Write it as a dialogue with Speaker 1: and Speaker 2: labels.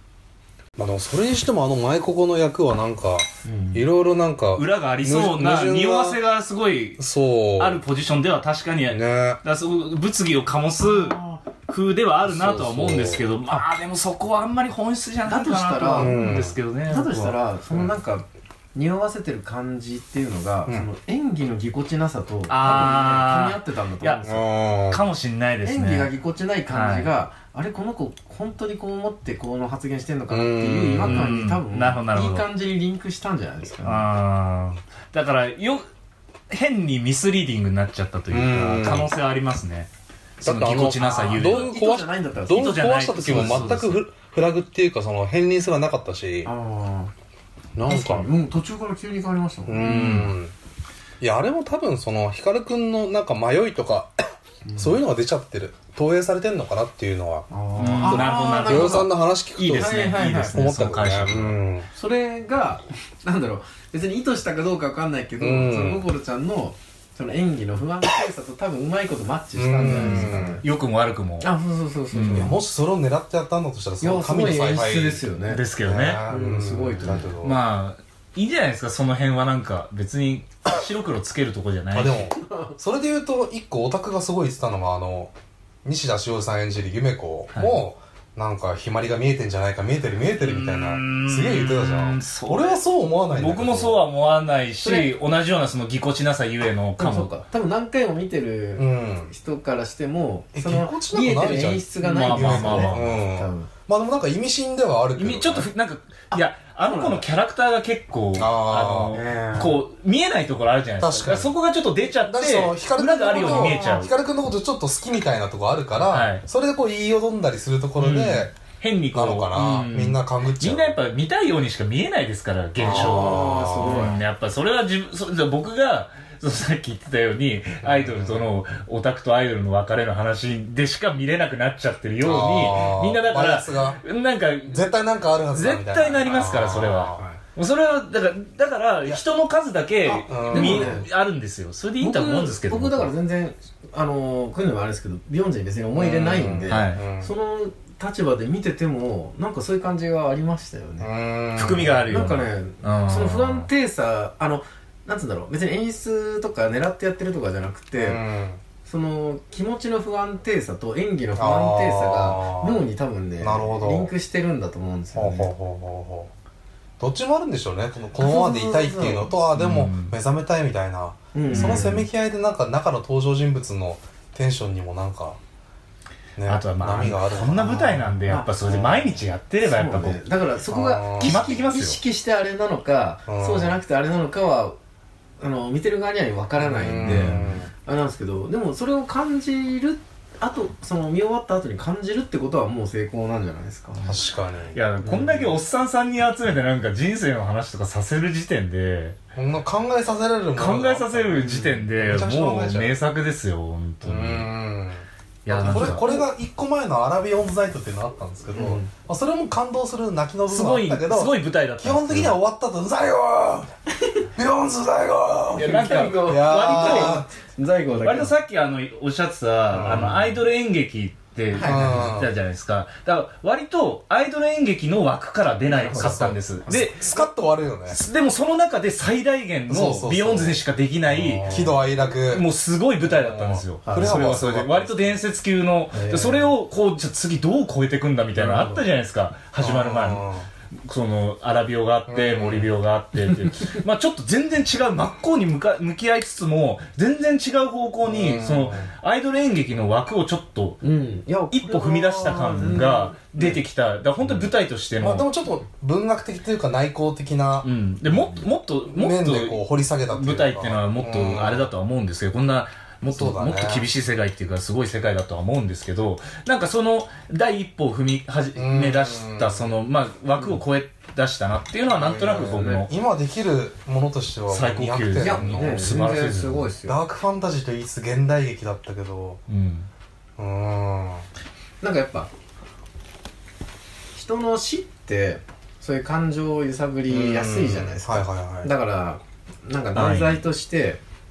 Speaker 1: まあでもそれにしてもあの舞妓の役はなんか
Speaker 2: うん
Speaker 1: いろいろなんか
Speaker 3: 裏がありそうな
Speaker 1: 矛盾が
Speaker 3: 匂わせがすごい
Speaker 1: そう
Speaker 3: あるポジションでは確かに、だか
Speaker 1: ね
Speaker 3: らすごく物議を醸す風ではあるなとは思うんですけどまあでもそこはあんまり本質じゃないかなとは思うんですけどね、
Speaker 2: だとしたらそのなんか匂わせてる感じっていうのが、
Speaker 1: うん
Speaker 2: その演技のぎこちなさと多分ね、
Speaker 3: あー
Speaker 2: 噛み合ってたんだと思うんですよ
Speaker 1: あ
Speaker 3: かもしんないです
Speaker 2: 演技が
Speaker 3: ね
Speaker 2: ぎこちない感じが、あれこの子本当にこう思ってこの発言してんのかなっていう違和感
Speaker 3: うん
Speaker 2: に多分
Speaker 3: なるほどなるほど
Speaker 2: いい感じにリンクしたんじゃないですか、
Speaker 3: あーだからよ変にミスリーディングになっちゃったという
Speaker 1: うん
Speaker 3: か可能性はありますね
Speaker 1: だ
Speaker 3: そ
Speaker 1: ってあ
Speaker 3: の
Speaker 1: の
Speaker 3: ぎこちなさゆえ
Speaker 1: どう
Speaker 3: の
Speaker 1: ん
Speaker 2: 意図じゃないんだったら
Speaker 1: あどん
Speaker 3: 糸じゃな
Speaker 1: 壊
Speaker 3: い
Speaker 1: した時も
Speaker 3: そうで
Speaker 1: 全
Speaker 3: すそ
Speaker 1: く
Speaker 3: うで
Speaker 1: フフラグっていうかその片鱗すらなかったし
Speaker 2: あ
Speaker 1: な
Speaker 2: あ
Speaker 1: んか
Speaker 2: もう途中から急に変わりましたも、
Speaker 1: うんんいやあれも多分その光くんのなんか迷いとかそういうのが出ちゃってる投影されてんのかなっていうのは
Speaker 2: あー
Speaker 3: なるほどなるほど
Speaker 1: ヨ
Speaker 3: る
Speaker 1: ロさんの話聞くと
Speaker 3: いいです
Speaker 2: は
Speaker 3: ね
Speaker 2: いはいはい
Speaker 3: いいです
Speaker 1: 思
Speaker 3: ね
Speaker 1: っ
Speaker 3: そ
Speaker 1: た
Speaker 3: の
Speaker 1: けど
Speaker 3: 解釈
Speaker 1: ねうん
Speaker 2: それが なんだろう別に意図したかどうかわかんないけど、
Speaker 1: うん
Speaker 2: その心ちゃんのその演技の不安定さと多分うまいことマッチしたんじゃないですかね、
Speaker 3: 良くも悪くも
Speaker 2: あそうそうそうそう、
Speaker 3: うん
Speaker 2: い
Speaker 1: い
Speaker 2: や
Speaker 1: やもしそれを狙ってやったんだとしたらその
Speaker 2: す
Speaker 1: 神
Speaker 2: ご
Speaker 1: の
Speaker 2: い
Speaker 1: 采
Speaker 2: 演
Speaker 1: 配
Speaker 2: 出ですよね
Speaker 3: ですけどね
Speaker 2: うんすごいと思う
Speaker 1: だけどま
Speaker 3: まあいいんじゃないですかその辺はなんか別に白黒つけるとこじゃない
Speaker 1: あでもそれで言うと一個オタクがすごい言ってたのがあの西田潮さん演じる夢子も、なんかひまりが見えてんじゃないか見えてる見えてるみたいうな
Speaker 3: ーん
Speaker 1: すげえ言ってたじゃん
Speaker 3: それ
Speaker 1: 俺はそう思わないんだけど
Speaker 3: 僕もそうは思わない
Speaker 2: それ
Speaker 3: し同じようなそのぎこちなさゆえの
Speaker 2: で
Speaker 3: か
Speaker 2: もそう
Speaker 3: も
Speaker 2: か多分何回も見てる
Speaker 1: うん
Speaker 2: 人からしても、
Speaker 1: え
Speaker 2: その
Speaker 1: ぎこち
Speaker 2: 見
Speaker 1: な
Speaker 2: え
Speaker 1: くな
Speaker 2: て
Speaker 1: い
Speaker 2: る
Speaker 1: じゃん
Speaker 2: 演出がないんですよね、
Speaker 3: まあまあまあまあ
Speaker 1: う
Speaker 2: 多
Speaker 1: ん
Speaker 2: 分
Speaker 1: まあでもなんか意味深ではあるけど、
Speaker 3: みちょっとふなんかいやあの子のキャラクターが結構
Speaker 1: あ
Speaker 3: あ
Speaker 2: ー
Speaker 3: のこう見えないところあるじゃないです
Speaker 1: 確
Speaker 3: か
Speaker 1: かに
Speaker 3: そこがちょっと出ちゃっ
Speaker 1: だってその
Speaker 3: て
Speaker 1: 光
Speaker 3: 裏
Speaker 1: くん
Speaker 3: があるように
Speaker 1: の
Speaker 3: 見えちゃ
Speaker 1: こと
Speaker 3: う
Speaker 1: 光くんのことちょっと好きみたいなとこあるから、
Speaker 3: はい
Speaker 1: それでこう言いよどんだりするところで、
Speaker 3: うん変にこ
Speaker 1: な
Speaker 3: う
Speaker 1: のかな、
Speaker 3: うん
Speaker 1: みんな勘ぐっちゃ
Speaker 3: み
Speaker 1: うん
Speaker 3: なやっぱ見たいようにしか見えないですから現象
Speaker 1: あー
Speaker 3: は
Speaker 1: すご
Speaker 3: うんやっぱそれは自分そじゃあ僕がそうさっき言ってたようにアイドルとのオタクとアイドルの別れの話でしか見れなくなっちゃってるよ
Speaker 1: あー
Speaker 3: うにみんなだか
Speaker 1: バイア
Speaker 3: ら
Speaker 1: スが
Speaker 3: なんか
Speaker 1: 絶対なんかあるはずだみ
Speaker 3: 絶
Speaker 1: たいな
Speaker 3: 対なりますからそれはもうそれはだからだから人の数だけ
Speaker 1: あ
Speaker 3: み
Speaker 2: でもね
Speaker 3: あるんですよそれでいいとは思うんですけど
Speaker 2: 僕僕だから全然あのーこういうのもあれですけどビヨンジェに別に思い入れないんで、
Speaker 1: う
Speaker 3: は
Speaker 1: う
Speaker 3: い
Speaker 1: ん
Speaker 2: その立場で見ててもなんかそういう感じがありましたよね、
Speaker 3: 含みがあるよ
Speaker 2: な
Speaker 3: うん
Speaker 2: かね
Speaker 3: うん
Speaker 2: その不安定さあのなんつうんだろう別に演出とか狙ってやってるとかじゃなくて、その気持ちの不安定さと演技の不安定さ
Speaker 1: あー
Speaker 2: が脳に多分ね
Speaker 1: なるほど
Speaker 2: リンクしてるんだと思うんです
Speaker 1: ほう
Speaker 2: よ
Speaker 1: ほう
Speaker 2: ね
Speaker 1: ほうほうほうどっちもあるんでしょうねこのこのままでいたいっていうのとあでも
Speaker 3: うん
Speaker 1: 目覚めたいみたいな、
Speaker 2: うん
Speaker 1: そのせめき合いでなんか中の登場人物のテンションにもなんか、ね
Speaker 3: あとはま
Speaker 1: 波があ
Speaker 3: あ
Speaker 1: る
Speaker 3: こんな舞台なんでやっぱそれで毎日やってればやっぱこ
Speaker 2: そう
Speaker 3: う
Speaker 2: ねだからそこが
Speaker 1: あー
Speaker 2: 意識
Speaker 3: 決まってきますよ
Speaker 2: 意識してあれなのか
Speaker 1: うん
Speaker 2: そうじゃなくてあれなのかはあの見てる側には分からないんで
Speaker 1: うん
Speaker 2: あれなんですけどでもそれを感じるあとその見終わった後に感じるってことはもう成功なんじゃないですか
Speaker 1: 確かに
Speaker 3: いや、こんだけおっさん3人集めてなんか人生の話とかさせる時点で、
Speaker 1: こんな考えさせられるもの
Speaker 3: 考
Speaker 1: が
Speaker 3: えさせる時点で
Speaker 1: めちゃくちゃ考
Speaker 3: も
Speaker 1: え
Speaker 3: う
Speaker 1: ちゃう
Speaker 3: 名作ですよ、本当
Speaker 1: う
Speaker 3: に。い
Speaker 1: ん
Speaker 3: や、なん
Speaker 1: これこ
Speaker 3: か、
Speaker 1: れが1個前の「アラビオンズ・ナイト」っていうのあったんですけど、
Speaker 2: うん
Speaker 1: まあ、それも感動する泣きの部
Speaker 3: す
Speaker 1: 分は
Speaker 3: ご
Speaker 1: あ
Speaker 3: い、
Speaker 1: っ
Speaker 3: す
Speaker 1: たけど
Speaker 3: ごい舞台だった
Speaker 1: 基本的には終わったと「うざいよー!」「ビヨンズだよ
Speaker 3: い
Speaker 1: ー!
Speaker 3: や、なんか、
Speaker 2: いや
Speaker 1: いやー」
Speaker 3: 割
Speaker 2: 財後
Speaker 3: と、
Speaker 2: だ
Speaker 3: 割
Speaker 2: け
Speaker 3: とさっきあの、おっしゃってた、あの、アイドル演劇って、言って
Speaker 1: はい
Speaker 3: たじゃないですか。だから、割と、アイドル演劇の枠から出ないかったんです。で、
Speaker 1: スカッと終わるよね
Speaker 3: でもその中で最大限
Speaker 1: そうそうそ
Speaker 3: の
Speaker 1: う
Speaker 3: ビヨンズでしかできない、
Speaker 1: 喜怒哀楽
Speaker 3: もうすごい舞台だったんですよ。
Speaker 1: うん
Speaker 3: それはそれで、割と伝説級の
Speaker 2: へ、ー
Speaker 3: それをこう、じゃあ次どう超えていくんだみたいなのあったじゃないですか、始まる前に。その、アラビオがあって、
Speaker 1: うん
Speaker 3: 森ビオがあっ てっていう、まあちょっと全然違う、真っ向に向か向き合いつつも、全然違う方向
Speaker 1: う
Speaker 3: に、
Speaker 1: ん
Speaker 3: その、アイドル演劇の枠をちょっと、
Speaker 2: うんいや
Speaker 3: 一歩踏み出した感が出てきた。だから本当に舞台として
Speaker 1: まあで
Speaker 3: の、
Speaker 1: もちょっと文学的というか内向的な
Speaker 3: うん。で、もっと、もっと、もっ
Speaker 1: 面
Speaker 3: と、
Speaker 1: でこう掘り下げた
Speaker 3: 舞台っていうのはもっとあれだ
Speaker 1: と
Speaker 3: とは思うんですけど、こんなもっと、
Speaker 1: そうだね
Speaker 3: もっと厳しい世界っていうかすごい世界だとは思うんですけどなんかその第一歩を踏み始
Speaker 1: うん
Speaker 3: め出したその、まあ、枠を超え出したなっていうのはなんとなく僕の
Speaker 1: 今できるものとしては
Speaker 3: 最高級
Speaker 1: 200
Speaker 2: いや、
Speaker 1: 点の
Speaker 2: ね、
Speaker 3: 素
Speaker 2: 全
Speaker 3: 晴らしい
Speaker 2: 然すごいですよ。
Speaker 1: ダークファンタジーと言いつつ現代劇だったけど
Speaker 3: うん
Speaker 1: うーん
Speaker 2: なんかやっぱ人の死ってそういう感情を揺さぶりやすいじゃないですか、
Speaker 1: うんはいはいはい
Speaker 2: だからなんか題材として